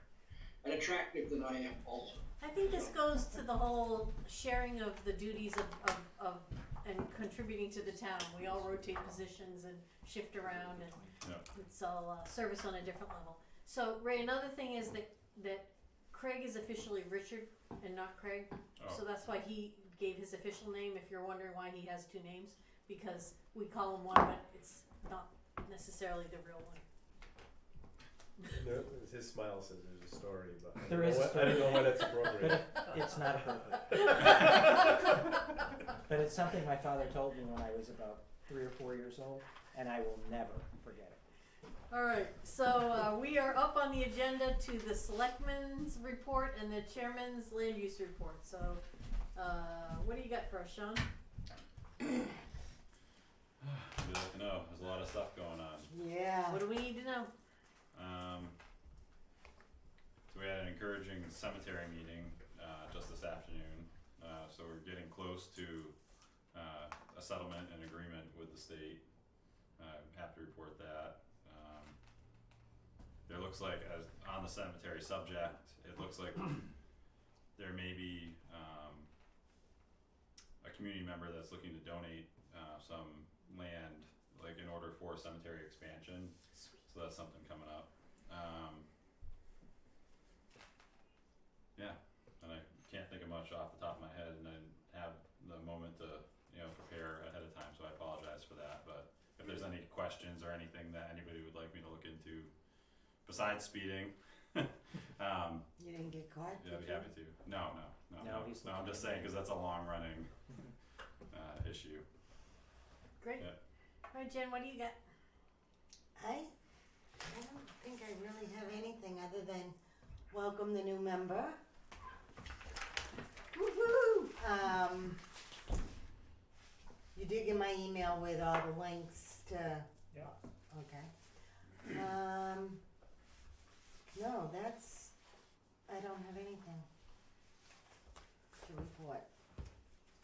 and attractive than I am also. I think this goes to the whole sharing of the duties of, of, of and contributing to the town. We all rotate positions and shift around and Yeah. it's all uh, service on a different level. So Ray, another thing is that, that Craig is officially Richard and not Craig. So Oh, that's why he gave his official name, if you're wondering why he has two names, because we call him one, but it's not necessarily the real one. No, his smile says there's a story, but I There don't is a know what, I don't know why that's appropriate. It's not appropriate. But it's something my father told me when I was about three or four years old, and I will never forget it. All right, so uh, we are up on the agenda to the selectmen's report and the chairman's land use report. So, uh, what do you got for us, Sean? you'd like to know. There's a lot of stuff going on. Yeah. What do we need to know? Um, so we had an encouraging cemetery meeting uh, just this afternoon. Uh, so we're getting close to uh, a settlement and agreement with the state. Uh, have to report that. Um, there looks like, as on the cemetery subject, it looks like there may be um, a community member that's looking to donate uh, some land, like in order for cemetery expansion. So that's something coming up. Um, yeah, and I can't think of much off the top of my head, and I didn't have the moment to you know prepare ahead of time, so I apologize for that. But if there's any questions or anything that anybody would like me to look into, besides speeding, um, You didn't get caught? yeah, I'd be happy to. No, No, no, no, no. he's no I'm looking just at saying because that's a long running uh, issue. Great. Yeah. All right, Jen, what do you got? I, I don't think I really have anything other than welcome the new member. Woohoo! Um, you did get my email with all the links to. Yeah. Okay. Um, no, that's, I don't have anything to report.